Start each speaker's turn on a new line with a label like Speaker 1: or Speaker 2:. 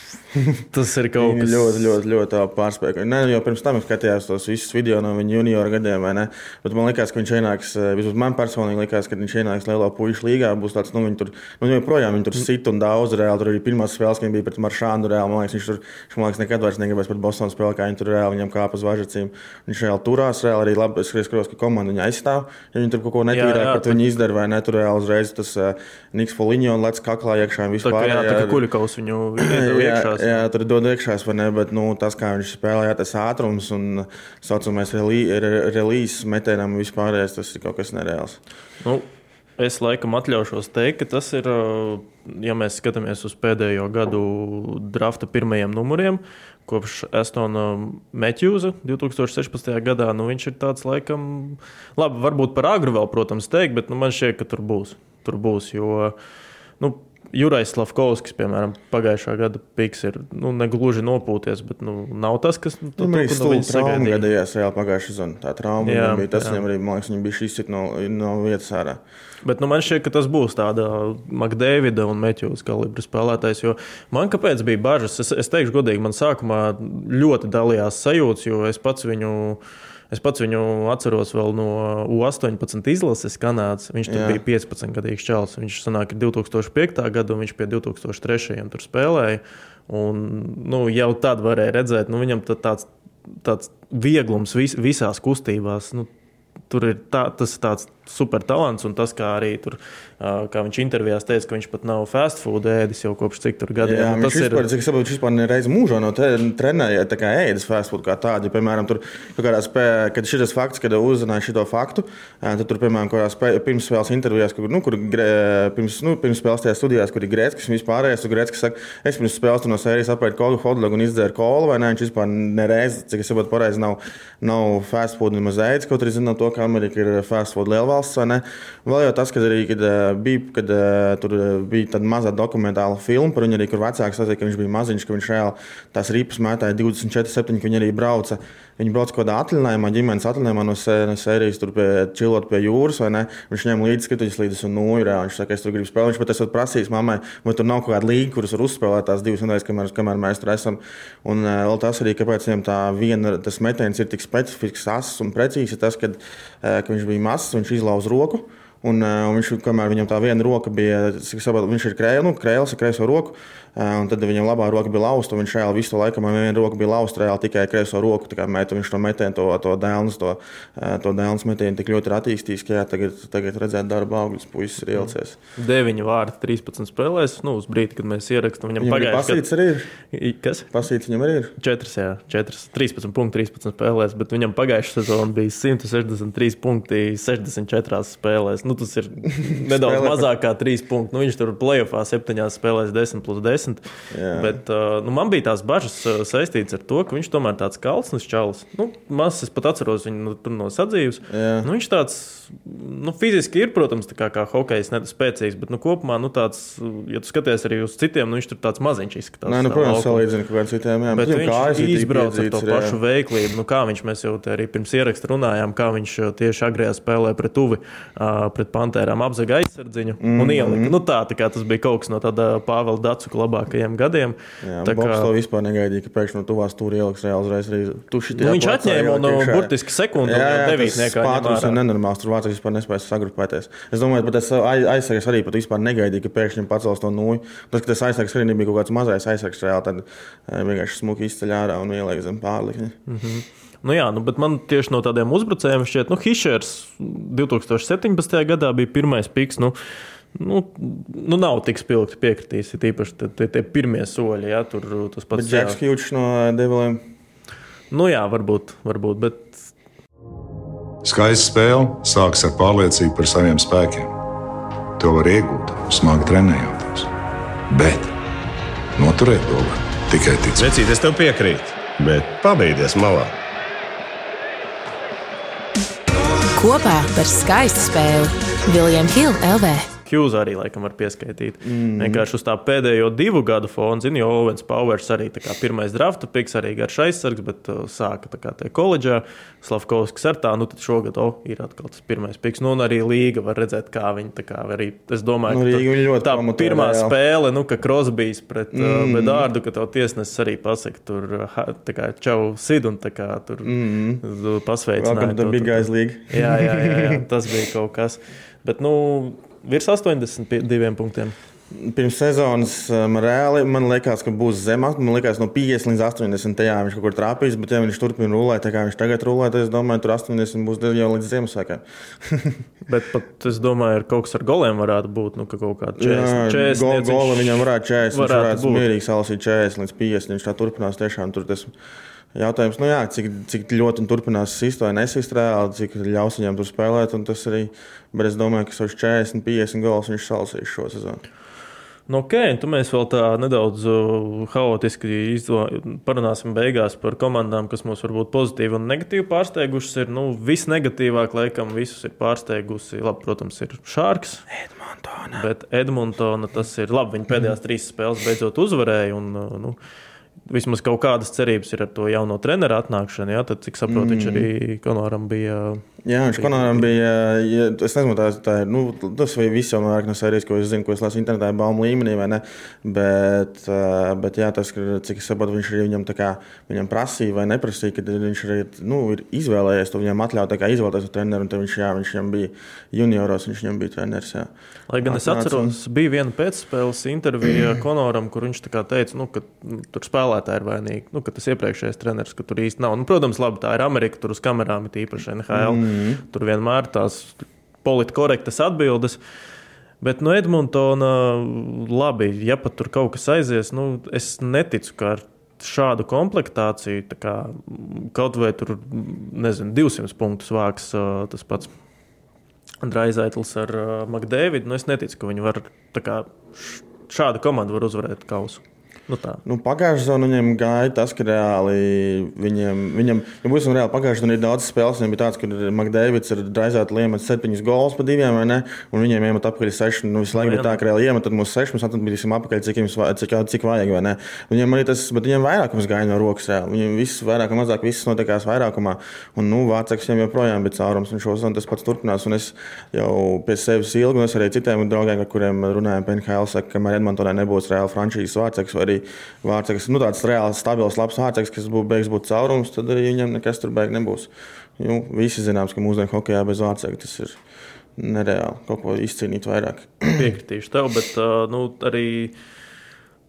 Speaker 1: Tas ir kaut kas
Speaker 2: ļoti, ļoti, ļoti pārspēja. Nē, jau pirms tam es skatījos tos visus video no viņa juniora gadiem, vai ne? Bet man liekas, ka viņš ienāks, eh, vismaz man personīgi liekas, ka viņš ienāks lielā puikas līgā. Būs tāds, nu, viņi tur, nu, joprojām viņi tur sit un daudz reāli. Tur arī pirmās spēles, kad bija pret Maršānu reāli. Man liekas, viņš tur, viņš, man liekas, nekad vairs negribēs pret Bostonas spēli, kā viņi tur reāli viņam kāpa uz važacīm. Viņš reāli turās, reāli arī labi, skatos, ka komanda viņu aizstāv. Ja viņi tur kaut ko netīrāk,
Speaker 1: tur-
Speaker 2: viņi izdara, vai ne? Tur reāli uzreiz tas uh, Niks Foliņo un Lec kaklā iekšā un
Speaker 1: Tā kā,
Speaker 2: vispār.
Speaker 1: jā, tā kā kuļakaus viņu
Speaker 2: Jā,
Speaker 1: iekšā.
Speaker 2: jā, tur dod iekšā, vai ne? Bet nu, tas, kā viņš spēlē, jā, tas ātrums un saucamais relīzes metienam vispārējais, tas ir kaut kas nereāls.
Speaker 1: Nu, es laikam atļaušos teikt, ka tas ir, ja mēs skatāmies uz pēdējo gadu drafta pirmajiem numuriem, kopš Estona Matjūza 2016. gadā. Nu, viņš ir tāds, laikam, labi, varbūt par agru vēl, protams, teikt, bet nu, man šķiet, ka tur būs. Tur būs jo, nu, Jurais Slavkovskis, piemēram, pagājušā gada piks ir nu, negluži nopūties, bet nu, nav tas, kas nu,
Speaker 2: Tur
Speaker 1: no
Speaker 2: stūra
Speaker 1: viņa
Speaker 2: trauma gadījās reāli pagājušā sezonā. Tā trauma
Speaker 1: Jā,
Speaker 2: bija tas, viņam arī, man liekas, viņam bija šis no, no vietas ārā.
Speaker 1: Bet nu, man šķiet, ka tas būs tāds Makdēvida un Metjūras kalibra spēlētājs. Man kāpēc bija bažas? Es, es teikšu, godīgi, man sākumā ļoti dalījās sajūtas, jo es pats viņu. Es pats viņu atceros vēl no U-18 izlases Kanādas. Viņš tur
Speaker 2: Jā.
Speaker 1: bija 15 gadīgs čels. Viņš sanāk, ir 2005. gada, un viņš pie 2003. tur spēlēja. Un, nu, jau tad varēja redzēt, nu, viņam tāds, tāds vieglums vis, visās kustībās. Nu, tur ir tā, tas ir tāds super talants. Un tas, kā arī tur, kā viņš intervijās teica, ka viņš pat nav fast food ēdis jau kopš cik tur gadiem.
Speaker 2: Jā,
Speaker 1: Nu,
Speaker 2: viņš vispār, ir... cik saprotu, vispār nereiz mūžā no trenēja tā kā ēdas fast food kā tādu. Ja, piemēram, tur spēlē, kad šis fakts, kad uzzināja šo faktu, tad tur, piemēram, kādā spēlē, pirms spēles intervijās, kur, nu, kur pirms, nu, pirms spēles tajā studijās, kur ir Grēckis, viņš vispārējais, tur Grēckis saka, es pirms spēles no sērijas apēdu kolu hotdogu un izdzēru kolu, vai ne? Viņš vispār nereiz, cik es saprotu, pareizi nav, nav fast food nemaz ēdis, kaut arī zinām to, ka Amerika ir fast food lielvalsts, ne? Vēl jau tas, kad arī, kad bija, kad tur bija tāda mazā dokumentāla filma par viņu arī, kur vecāks sacīja, ka viņš bija maziņš, ka viņš reāli tās ripas mētāja 24, 7, ka viņi arī brauca. Viņi brauca kaut kādā atvaļinājumā, ģimenes atvaļinājumā no sērijas, tur pie, čilot pie jūras? Viņš ņēma līdzi skatuļus līdzi un nūju. Viņš saka, es tur gribu spēlēt. Viņš pat esmu prasījis mammai, vai tur nav kaut kāda līga, kuras var uzspēlēt tās divas nedēļas, kamēr, kamēr mēs tur esam. Un vēl tas arī, kāpēc viņam tā viena, tas metiens ir tik specifisks, asas un precīzs, ir tas, kad, ka viņš bija mazs, viņš izlauza roku. Un, un viņš, kamēr viņam tā viena roka bija, saprotu, viņš ir krēls, nu, krēls ar kreiso roku, un tad viņam labā roka bija lausta. Viņš reāli visu laiku, man viena roka bija lausta, reāli tikai kreiso roku. Met, viņš to metienu, to, to dēlnes, to, to dēlnes metienu tik ļoti ir attīstījis, ka jā, tagad, tagad redzēt darba augļus, puisis ir ielicies.
Speaker 1: 9 vārdi 13 spēlēs, nu, uz brīdi, kad mēs ierakstām, viņam,
Speaker 2: viņam pagājuši. Pasīts arī ir.
Speaker 1: Kas?
Speaker 2: Pasīts viņam arī ir.
Speaker 1: 4, jā, 4, 13 punkti, 13 spēlēs, bet viņam pagājušā sezonā bija 163 punkti 64 spēlēs. Nu, tas ir nedaudz mazāk kā 3 punkti. Nu, viņš tur plēsoņā 7 spēlēs 10 plus 10. Jā. Bet uh, nu, man bija tās bažas saistītas ar to, ka viņš tomēr tāds kalns čalis. Nu, Mazs es pat atceros viņu nu, no sadzīves. Nu, viņš tāds nu, fiziski ir, protams, kā, kā hokejs, ne spēcīgs, bet nu, kopumā, nu, tāds, ja tu skaties arī uz citiem, nu, viņš tur tāds maziņš izskatās.
Speaker 2: Nē, nu, protams, kaut kādiem citiem. Jā,
Speaker 1: bet viņš izbrauca ar to ir, pašu jā. veiklību. Nu, kā viņš, mēs jau arī pirms ieraksta runājām, kā viņš tieši agrajā spēlē pret tuvi, uh, pret pantērām apzaga aizsardziņu mm -hmm. un ielika. Nu, tā, tā tas bija kaut kas no tāda Pāvela Dacuka labākajiem gadiem.
Speaker 2: Jā, tā kā to vispār negaidīja, ka pēkšņi no tuvās tur ieliks reāli uzreiz arī tuši.
Speaker 1: Nu, viņš atņēma no burtiski sekundi, jā, devītniekā.
Speaker 2: Tas ir nenormāls, tur vācijas vispār nespēja sagrupēties. Es domāju, ka tas aizsargs arī pat vispār negaidīja, ka pēkšņi pacels to nūju. Tas, ka tas aizsargs arī nebija kaut kāds mazais aizsargs, reāli tad vienkārši smuki izceļ ārā un ieliek zem pārlikņa.
Speaker 1: Mm -hmm. Nu jā, nu, bet man tieši no tādiem uzbrucējiem šķiet, ka nu, Hišers 2017. gadā bija pirmais piks. Nu, Nu, nu, nav tik spilgti piekritīs. Ir īpaši tie, tie pirmie soļi, ja tur tas pats.
Speaker 2: Bet Džeks Hjūčs no Deviliem.
Speaker 1: Nu jā, varbūt, varbūt bet
Speaker 3: Skaista spēle sākas ar pārliecību par saviem spēkiem. To var iegūt, smagi trenējoties. Bet noturēt to var tikai ticēt.
Speaker 4: Vecīt, es tev piekrītu, bet pabeigties malā.
Speaker 5: Kopā par skaistu spēli Viljams Hilde LV.
Speaker 1: Hughes arī laikam var pieskaitīt. Mm. Vienkārši uz tā pēdējo divu gadu fona, zinu, jo Owens Powers arī pirmais drafta piks, arī garš aizsargs, bet uh, sāka kā koledžā. Slavkovskis ar tā, nu tad šogad oh, ir atkal tas pirmais piks. Nu, un arī Līga var redzēt, kā viņi kā arī, es domāju,
Speaker 2: nu,
Speaker 1: ka
Speaker 2: tā,
Speaker 1: tā pirmā jā. spēle, nu, ka Krosbijs pret uh, mm. uh, Bedārdu, ka tev tiesnesis arī pasaka, tur, tā kā čau sid un tā kā tur mm. pasveicināja.
Speaker 2: Welcome to Big Guys League.
Speaker 1: jā, jā, jā, jā, tas bija kaut kas. Bet, nu, virs 82 punktiem.
Speaker 2: Pirms sezonas man reāli man liekas, ka būs zemāk. Man liekas, no 50 līdz 80 jā, viņš kaut kur trāpīs. Bet, ja viņš turpina rulēt, tā kā viņš tagad rulē, tad es domāju, tur 80 būs jau līdz Ziemassvētkiem.
Speaker 1: bet pat es domāju, ka kaut kas ar goliem varētu būt. Nu, ka kaut kāda 40. 40
Speaker 2: go, gola viņam varētu 40. Varētu viņš varētu būt. mierīgi salasīt 40 līdz 50. Viņš tā turpinās tiešām tur. Tas, Jautājums, nu jā, cik, cik ļoti turpinās sist vai nesist reāli, cik ļaus viņam tur spēlēt. Tas arī, bet es domāju, ka 40, 50 gols viņš salasīs šo sezonu.
Speaker 1: Nu, ok, tu mēs vēl tā nedaudz uh, haotiski izdo, parunāsim beigās par komandām, kas mums varbūt pozitīvi un negatīvi pārsteigušas. Ir nu, visnegatīvāk, laikam, visus ir pārsteigusi. Labi, protams, ir Šārks.
Speaker 2: Edmontona.
Speaker 1: Bet Edmontona tas ir labi. Viņa pēdējās trīs spēles beidzot uzvarēja. Un, uh, nu, vismaz kaut kādas cerības ir ar to jauno treneru atnākšanu. Ja? Tad, cik saprotu, mm. viņš arī Konoram bija.
Speaker 2: Jā, viņš Konoram bija. Ja, es nezinu, tā, tā ir. Nu, tas vai viss jau no sērijas, ko es zinu, ko es lasu internetā, ir baumu līmenī, vai ne? Bet, bet jā, tas, cik es saprotu, viņš arī viņam, kā, viņam prasīja vai neprasīja, kad viņš arī nu, ir izvēlējies to viņam atļaut izvēlēties treneru. Viņš, jā, viņš viņam bija junioros, viņš viņam bija treneris. Jā.
Speaker 1: Lai gan es atceros, bija viena pēcspēles intervija Konoram, kur viņš teica, nu, ka nu, tur spēlētāji ir vainīgi, nu, ka tas iepriekšējais treneris, ka tur īsti nav. Nu, protams, labi, tā ir Amerika, tur uz kamerām ir īpaši NHL. Mm -hmm. Tur vienmēr tās politkorektas atbildes. Bet no Edmontona, labi, ja pat tur kaut kas aizies, nu, es neticu, ka ar šādu komplektāciju kā, kaut vai tur, nezinu, 200 punktus vāks tas pats Draizaitls ar Makdēvidu. Nu, es neticu, ka viņi var kā, šādu komandu var uzvarēt kausu. Nu tā.
Speaker 2: nu, pagājušajā sezonā viņam gāja tas, ka reāli viņam, viņam ja būsim reāli, pagājušajā sezonā ir daudz spēles. Viņam bija tāds, ka Makdēvids ir draizēta liemet septiņus golus pa diviem, vai ne? Un viņiem iemet apakaļ seši. Nu, visu laiku bija tā, ka reāli iemet, mums seši, mēs atbildīsim apakaļ, cik, jums, cik, cik vajag, vai ne? Viņiem arī tas, bet viņiem vairākums gāja no rokas reāli. Viņiem viss vairāk vai mazāk viss notiekās vairākumā. Un, nu, Vāceks viņam joprojām bija caurums, un šo sezonu tas pats turpinās. Un es jau pie sevis ilgi, un es arī citiem draugiem, ar kuriem runājam, PNHL, saka, ka Edmontonā nebūs reāli frančīzes vāceks vai arī vārds, nu, tāds reāls, stabils, labs vārds, kas būs beigas būt caurums, tad arī viņam nekas tur beigas nebūs. Nu, visi zināms, ka mūsdienu hokeja bez vārds tas ir nereāli kaut ko izcīnīt vairāk.
Speaker 1: Piekritīšu tev, bet nu, arī.